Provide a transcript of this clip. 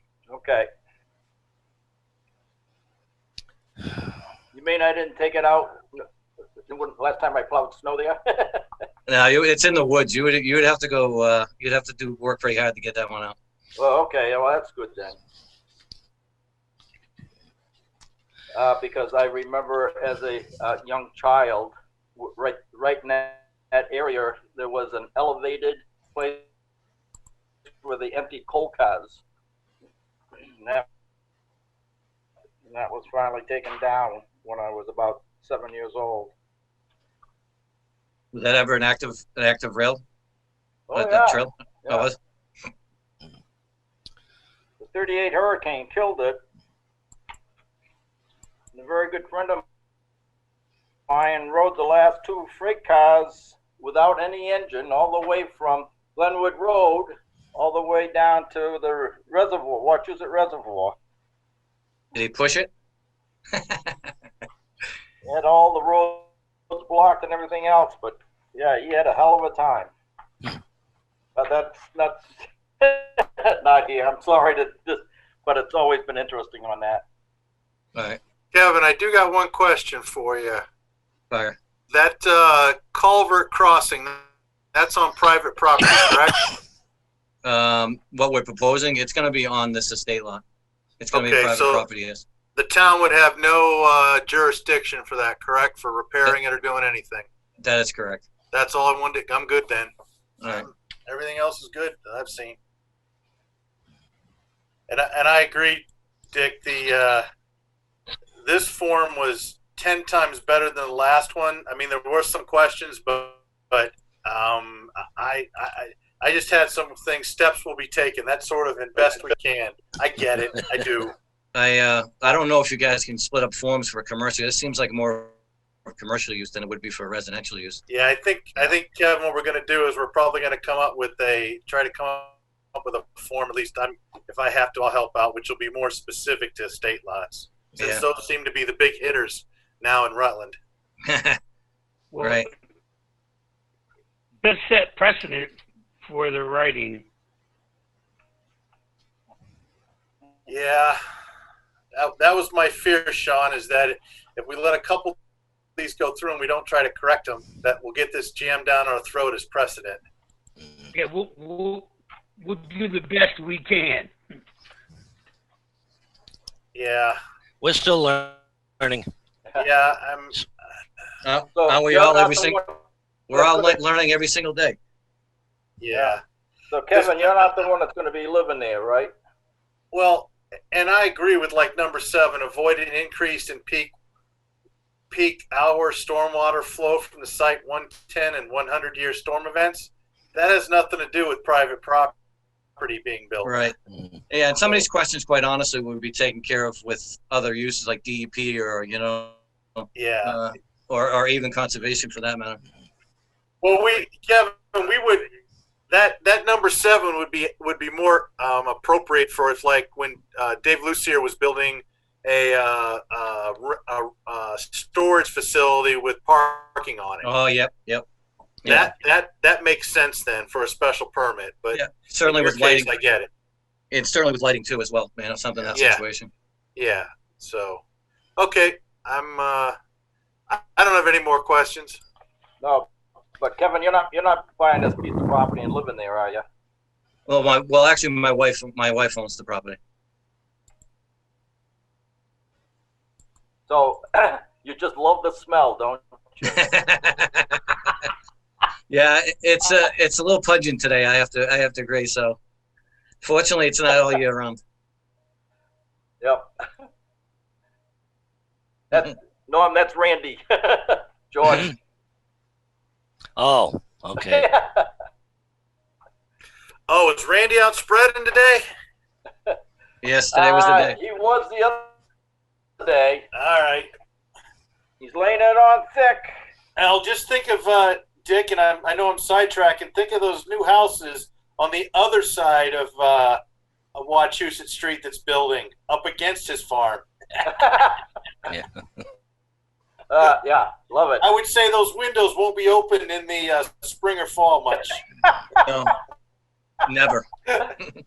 Okay. You mean I didn't take it out when- last time I plowed snow there? No, you- it's in the woods. You would you would have to go. Uh, you'd have to do work pretty hard to get that one out. Well, okay, well, that's good then. Uh, because I remember as a, uh, young child, w- right, right in that, that area, there was an elevated place where they emptied coal cars. And that, and that was finally taken down when I was about seven years old. Was that ever an active an active rail? Oh, That- yeah, that trail? yeah. Oh, was- The 38 Hurricane killed it. And a very good friend of mine rode the last two freight cars without any engine all the way from Glenwood Road all the way down to the reservoir, Wachusett Reservoir. Did he push it? He had all the roads blocked and everything else, but yeah, he had a hell of a time. But that's not, not here. I'm sorry to just, but it's always been interesting on that. All right, Kevin, I do got one question for you. fire. That uh, culvert crossing, that's on private property, correct? Um, what we're proposing, it's going to be on this estate lot. It's going to be Okay, private so- property. Yes. the town would have no uh, jurisdiction for that, correct? For repairing it or doing anything. That is correct. That's all I wanted. I'm good then. All right. Everything else is good that I've seen. And I, and I agree, Dick. The uh, this form was ten times better than the last one. I mean, there were some questions, but but um, I, I I just had some things. Steps will be taken. That sort of and best we can. I get it. I do. I uh, I don't know if you guys can split up forms for commercial. This seems like more for commercial use than it would be for residential use. Yeah, I think I think Kevin, what we're going to do is we're probably going to come up with a try to come up with a form. At least I'm, if I have to, I'll help out, which will be more specific to state lots, since Yeah. those seem to be the big hitters now in Rutland. Well, Right. Does set precedent for the writing. Yeah, that, that was my fear, Sean, is that if we let a couple of these go through and we don't try to correct them, that we'll get this jammed down our throat as precedent. Yeah, we'll, we'll, we'll do the best we can. Yeah, We're still lear- learning. yeah, I'm. Uh, So Aren't we you're all not every the single? one- We're all le- learning every single day. Yeah. So Kevin, you're not the one that's gonna be living there, right? Well, and I agree with like number seven, avoid an increase in peak peak hour stormwater flow from the site 110 and 100 year storm events. That has nothing to do with private property being built. Right. Yeah, and some of these questions, quite honestly, would be taken care of with other uses like DEP or, you know, Yeah. uh, or, or even conservation for that matter. Well, we Kevin, we would that that number seven would be would be more um, appropriate for if like when uh, Dave Lucier was building a, uh, uh, r- uh, uh, storage facility with parking on it. Oh, yep, yep. Yeah. That that that makes sense then for a special permit, but Yeah, certainly in your with lighting, case, I get it. and certainly with lighting too as well, man, or something in that Yeah. situation. Yeah. So, okay, I'm. Uh, I, I don't have any more questions. No, but Kevin, you're not, you're not buying this piece of property and living there, are you? Well, my, well, actually, my wife, my wife owns the property. So you just love the smell, don't you? yeah, it- it's a, it's a little pungent today. I have to, I have to agree. So fortunately, it's not all year round. Yep. That's, Norm, that's Randy. George. Oh, okay. Yeah, Oh, is Randy out spreading today? Yes, today was Uh, the day. Uh, He was the other day. All right. He's laying it on thick. Al, just think of uh, Dick, and I'm, I know I'm sidetracking. Think of those new houses on the other side of uh, of Wachusett Street that's building up against his farm. Yeah. Uh, yeah, love it. I would say those windows won't be open in the uh, spring or fall much. No, never.